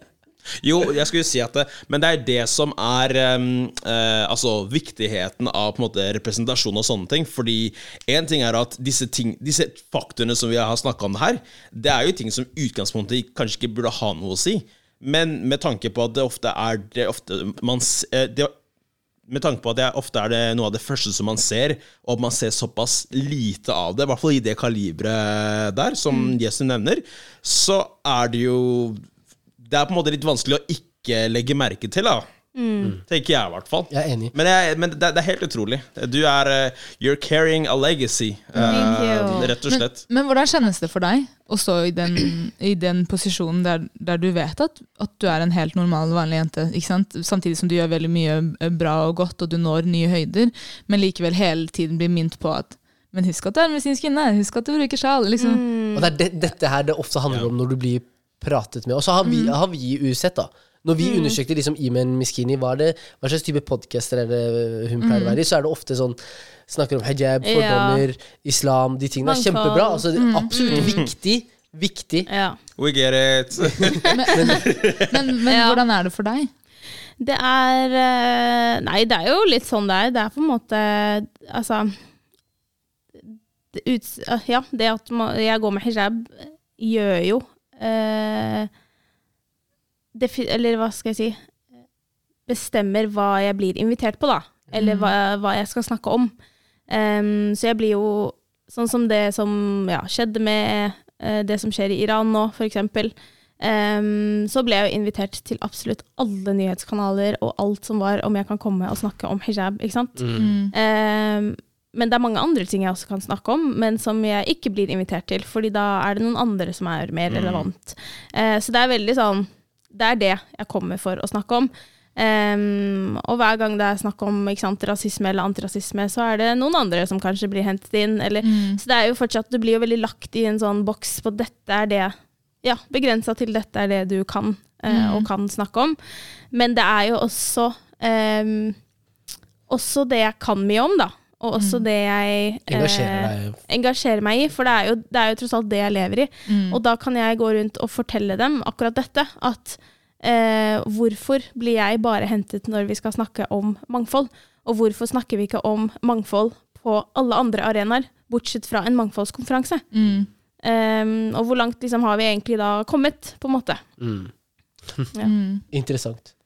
Jo, jeg skulle si at det Men det er det som er ehm, eh, Altså viktigheten av på en måte representasjon og sånne ting. Fordi én ting er at disse, ting, disse faktorene som vi har snakka om her, det er jo ting som i utgangspunktet kanskje ikke burde ha noe å si. Men med tanke på at det ofte er det ofte man s- eh, det, med tanke på at jeg ofte er det noe av det første som man ser, og at man ser såpass lite av det, i hvert fall i det kaliberet der, som Mm. Jesu nevner, så er det jo Det er på en måte litt vanskelig å ikke legge merke til, da. Mm. Tenker jeg, i hvert fall. Jeg er enig. Men, jeg, men det, det er helt utrolig. Du er eh, You're carrying a legacy, eh, Thank you. rett og slett. Men, men hvordan kjennes det for deg å stå i den, i den posisjonen der, der du vet at, at du er en helt normal, vanlig jente, ikke sant? samtidig som du gjør veldig mye eh, bra og godt, og du når nye høyder, men likevel hele tiden blir minnet på at men husk at du er en medisinsk kvinne, husk at du bruker sjal. Liksom. Og det er det, dette her det ofte handler om når du blir pratet med. Og så har vi, Mm. har vi i UZ, da. Når vi undersøkte liksom Imen Miskini, hva, er det, hva slags type podcaster er det hun pleier å være i, så er det ofte sånn Snakker om hijab, Mm. Ja. fordommer, islam, de tingene. er Mangfold. Mm. Eh. Kjempebra. Altså, det er absolutt viktig. Viktig. Ja. We get it. Men, men Ja. hvordan er det for deg? Det er eh, Nei, det er jo litt sånn det er. Det er på en måte Altså det, ut, Ja, det at ma- jeg går med hijab, gjør jo eh, defi, Eller hva skal jeg si Bestemmer hva jeg blir invitert på, da. Eller hva, hva jeg skal snakke om. Em, så jeg blir jo sånn som det som ja, skjedde med eh, det som skjer i Iran nå, for eksempel. Ehm, så ble jeg jo invitert til absolutt alle nyhetskanaler og alt som var om jeg kan komme og snakke om hijab. ikke sant? Ehm, men det er mange andre ting jeg også kan snakke om, men som jeg ikke blir invitert til, fordi da er det noen andre som er mer relevant. Eh, så det er veldig sånn Det er det jeg kommer for å snakke om. Ehm, og hver gang det er snakk om ikke sant, rasisme eller antirasisme, så er det noen andre som kanskje blir hentet inn. Eller, Så det er jo fortsatt, du blir jo veldig lagt i en sånn boks på dette er det ja, Begrensa til dette er det du kan eh, og kan snakke om. Men det er jo også ehm, også det jeg kan mye om, da. Og også det jeg Engasjerer eh, deg. engasjerer meg i, for det er, jo, det er jo tross alt det jeg lever i. Og da kan jeg gå rundt og fortelle dem akkurat dette, at eh, hvorfor blir jeg bare hentet når vi skal snakke om mangfold? Og hvorfor snakker vi ikke om mangfold på alle andre arenaer, bortsett fra en mangfoldskonferanse? Ehm, og hvor langt liksom, har vi egentlig da kommet, på en måte? Interessant.